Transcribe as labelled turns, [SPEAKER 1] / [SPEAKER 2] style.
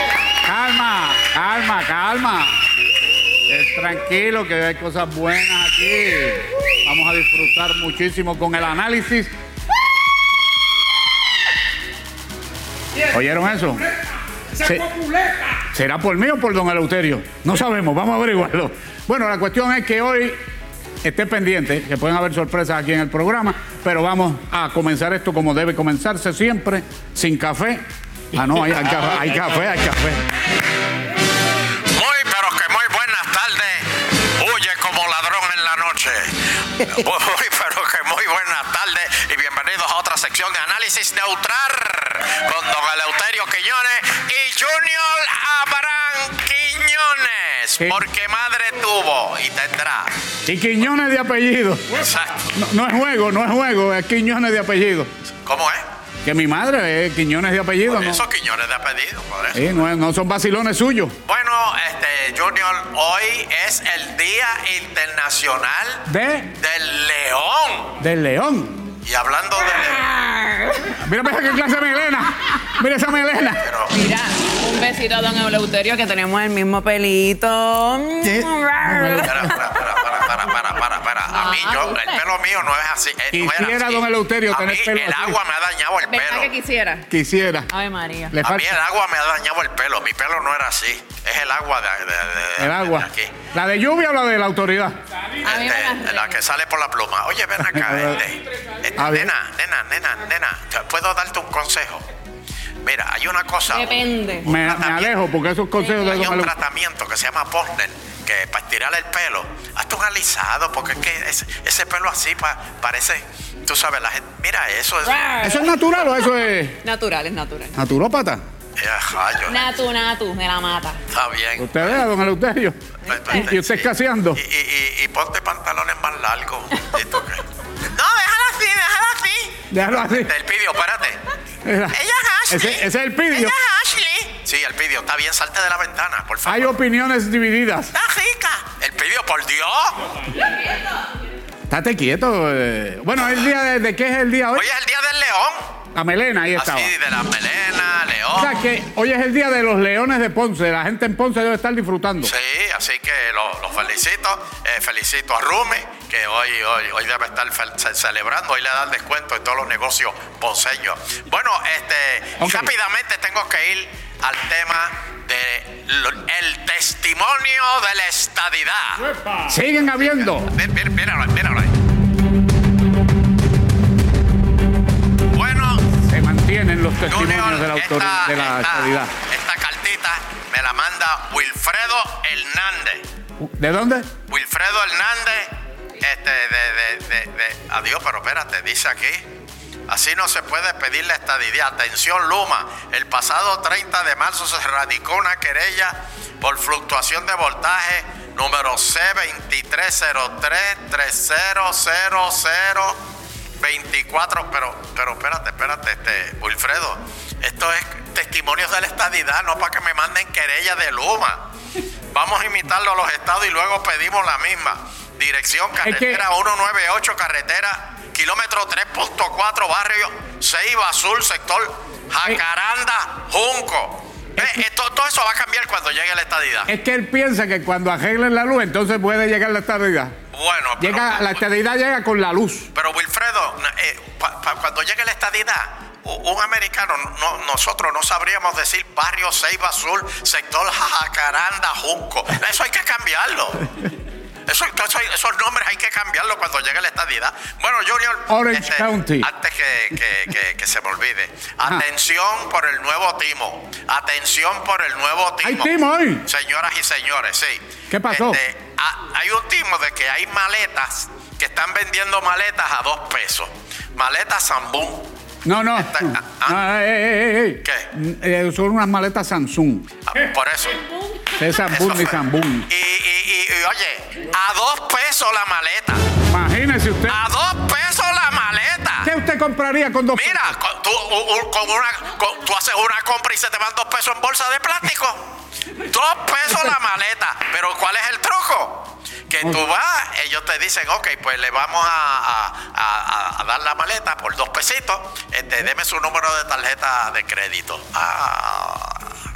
[SPEAKER 1] Tranquilo, que hay cosas buenas aquí. Vamos a disfrutar muchísimo con el análisis. ¿Oyeron eso? Se- ¿Será por mí o por don Eleuterio? No sabemos, vamos a averiguarlo. Bueno, la cuestión es que hoy esté pendiente, que pueden haber sorpresas aquí en el programa, pero vamos a comenzar esto como debe comenzarse siempre, sin café. Ah, no, hay, hay café, hay café, hay café.
[SPEAKER 2] Muy, pero que muy buenas tardes. Huye como ladrón en la noche. Muy, pero que muy buenas tardes y bienvenidos a otra sección de análisis neutral con don Eleuterio Quiñones y Junior Abraham Quiñones.
[SPEAKER 1] Sí.
[SPEAKER 2] Porque madre tuvo y tendrá.
[SPEAKER 1] Y Quiñones de apellido.
[SPEAKER 2] Exacto.
[SPEAKER 1] No, no es juego, no es juego, es Quiñones de apellido.
[SPEAKER 2] ¿Cómo es?
[SPEAKER 1] Que mi madre es Quiñones de apellido,
[SPEAKER 2] Por
[SPEAKER 1] ¿no?
[SPEAKER 2] eso Quiñones de apellido, por eso.
[SPEAKER 1] Sí, no, es- no son vacilones suyos.
[SPEAKER 2] Bueno, este, Junior, hoy es el Día Internacional
[SPEAKER 1] De,
[SPEAKER 2] del León.
[SPEAKER 1] del león.
[SPEAKER 2] Y hablando de.
[SPEAKER 1] Mira, mira qué clase de melena. Mira esa melena.
[SPEAKER 2] Pero,
[SPEAKER 3] Mira, un besito a don Eleuterio que tenemos el mismo pelito. Mm,
[SPEAKER 4] ¿Qué?
[SPEAKER 2] para, para, para, para, para, para, para, para. A mí, yo,
[SPEAKER 3] Ah,
[SPEAKER 2] el pelo mío no es así. eh, no era
[SPEAKER 1] Quisiera,
[SPEAKER 2] así.
[SPEAKER 1] don Eleuterio,
[SPEAKER 2] A
[SPEAKER 1] tener
[SPEAKER 2] mí
[SPEAKER 1] pelo
[SPEAKER 2] El
[SPEAKER 1] así.
[SPEAKER 2] agua me ha dañado el
[SPEAKER 3] ¿Verdad que
[SPEAKER 2] pelo.
[SPEAKER 3] quisiera?
[SPEAKER 1] Quisiera.
[SPEAKER 3] Ave María.
[SPEAKER 1] Le
[SPEAKER 2] A mí
[SPEAKER 1] falta
[SPEAKER 2] el agua me ha dañado el pelo. Mi pelo no era así. Es el agua de, de- de- de-
[SPEAKER 1] el
[SPEAKER 2] de
[SPEAKER 1] agua.
[SPEAKER 2] aquí.
[SPEAKER 1] ¿La de lluvia o la de la autoridad?
[SPEAKER 3] A mí me
[SPEAKER 2] Este,
[SPEAKER 3] las
[SPEAKER 2] la
[SPEAKER 3] reglas.
[SPEAKER 2] que sale por la pluma. Oye, ven acá, este, este,
[SPEAKER 1] A ver.
[SPEAKER 2] nena, nena, nena, nena. ¿te ¿Puedo darte un consejo? Mira, hay una cosa.
[SPEAKER 3] Depende.
[SPEAKER 1] Me, me alejo porque esos consejos de
[SPEAKER 2] Ah, Hay
[SPEAKER 1] don
[SPEAKER 2] un
[SPEAKER 1] Eleuterio.
[SPEAKER 2] tratamiento que se llama Posner, que para estirar el pelo, hazte un alisado, porque es que ese, ese pelo así pa- parece, tú sabes, la gente, mira eso, es,
[SPEAKER 1] ¿Eso es natural o eso es
[SPEAKER 3] Natural, es natural.
[SPEAKER 1] naturópata?
[SPEAKER 2] Eh, rayo,
[SPEAKER 3] Natu, natu, me la mata.
[SPEAKER 2] está bien.
[SPEAKER 1] Usted vea, don Eleuterio. Y usted escaseando.
[SPEAKER 2] Y, y- y- y ponte pantalones más largos. ¿esto qué? No, déjala así, déjala así.
[SPEAKER 1] Déjalo así.
[SPEAKER 2] El pidio, espérate.
[SPEAKER 1] Ella
[SPEAKER 2] es Ashley.
[SPEAKER 1] Ese, ese es el pidio.
[SPEAKER 2] es Ashley. Sí, el pidio, está bien, salte de la ventana, por favor.
[SPEAKER 1] Hay opiniones divididas.
[SPEAKER 2] Está rica. El pidio, por Dios.
[SPEAKER 1] Estate quieto. eh. Bueno, el día de, de qué es el día hoy?
[SPEAKER 2] Hoy es el día del león.
[SPEAKER 1] La melena,
[SPEAKER 2] Ah,
[SPEAKER 1] ahí estaba.
[SPEAKER 2] Así de la melena,
[SPEAKER 1] O sea
[SPEAKER 2] león.
[SPEAKER 1] que hoy es el día de los leones de Ponce. La gente en Ponce debe estar disfrutando.
[SPEAKER 2] Sí, así que lo, lo felicito. Eh, felicito a Rumi, que hoy, hoy, hoy debe estar fel- ce- celebrando. Hoy le dan descuento en todos los negocios ponceños. Bueno, este,
[SPEAKER 1] Ok.
[SPEAKER 2] rápidamente tengo que ir al tema de lo- el testimonio de la estadidad.
[SPEAKER 1] Siguen habiendo.
[SPEAKER 2] Mí- mí- Míralo, ahí, míralo. ahí. Bueno,
[SPEAKER 1] Se mantienen los testimonios
[SPEAKER 2] Junior,
[SPEAKER 1] de la autoridad,
[SPEAKER 2] esta-
[SPEAKER 1] de la
[SPEAKER 2] esta-
[SPEAKER 1] estadidad.
[SPEAKER 2] Esta cartita me la manda Wilfredo Hernández.
[SPEAKER 1] ¿De dónde?
[SPEAKER 2] Wilfredo Hernández, este, de, de- de- de- adiós, pero espérate, dice aquí. Así no se puede pedir la estadidad. Atención, Luma. El pasado 30 de marzo se radicó una querella por fluctuación de voltaje número C2303-3000-24. Pero, pero espérate, espérate, este, Wilfredo. Esto es testimonios de la estadidad, no para que me manden querella de Luma. Vamos a imitarlo a los estados y luego pedimos la misma. Dirección carretera 198, carretera kilómetro 3.4, barrio Ceiba Azul, sector Jacaranda, Junco. Ve, esto, todo eso va a cambiar cuando llegue la estadidad.
[SPEAKER 1] Es que él piensa que cuando arreglen la luz, entonces puede llegar la estadidad.
[SPEAKER 2] Bueno, pero,
[SPEAKER 1] Llega, la estadidad llega con la luz.
[SPEAKER 2] pero Wilfredo, na- eh, pa- pa- cuando llegue la estadidad, u- un americano, no, nosotros no sabríamos decir barrio Ceiba Azul, sector Jacaranda, Junco. Eso hay que cambiarlo. Eso- eso- esos nombres hay que cambiarlos cuando llegue la estadidad. Bueno, Junior, este,
[SPEAKER 1] Orange County.
[SPEAKER 2] antes que, que- que- que se me olvide, atención por el nuevo timo. Atención por el nuevo timo.
[SPEAKER 1] Hay timo hoy.
[SPEAKER 2] Señoras y señores, sí.
[SPEAKER 1] ¿Qué pasó?
[SPEAKER 2] Este, ha- hay un timo de que hay maletas que están vendiendo maletas a dos pesos. Maletas Zambú.
[SPEAKER 1] No, no.
[SPEAKER 2] Esta-
[SPEAKER 1] No, eh,
[SPEAKER 2] ah.
[SPEAKER 1] ey, ey, ey, ey.
[SPEAKER 2] ¿Qué?
[SPEAKER 1] Eh, son unas maletas Samsung.
[SPEAKER 2] Ah, Por eso.
[SPEAKER 1] Es
[SPEAKER 2] eso
[SPEAKER 1] Samsung y
[SPEAKER 2] fue.
[SPEAKER 1] Samsung.
[SPEAKER 2] Y, y- y- y, oye, a dos pesos la maleta.
[SPEAKER 1] Imagínese usted.
[SPEAKER 2] A dos pesos la maleta.
[SPEAKER 1] ¿Qué usted compraría con dos
[SPEAKER 2] Mira, con- tú, u- u- con una, con- tú haces una compra y se te van dos pesos en bolsa de plástico. Dos pesos la maleta. Pero ¿cuál es el truco? Que tú vas, ellos te dicen, ok, pues le vamos a, a- a- a dar la maleta por dos pesitos. Este, deme su número de tarjeta de crédito. Ah,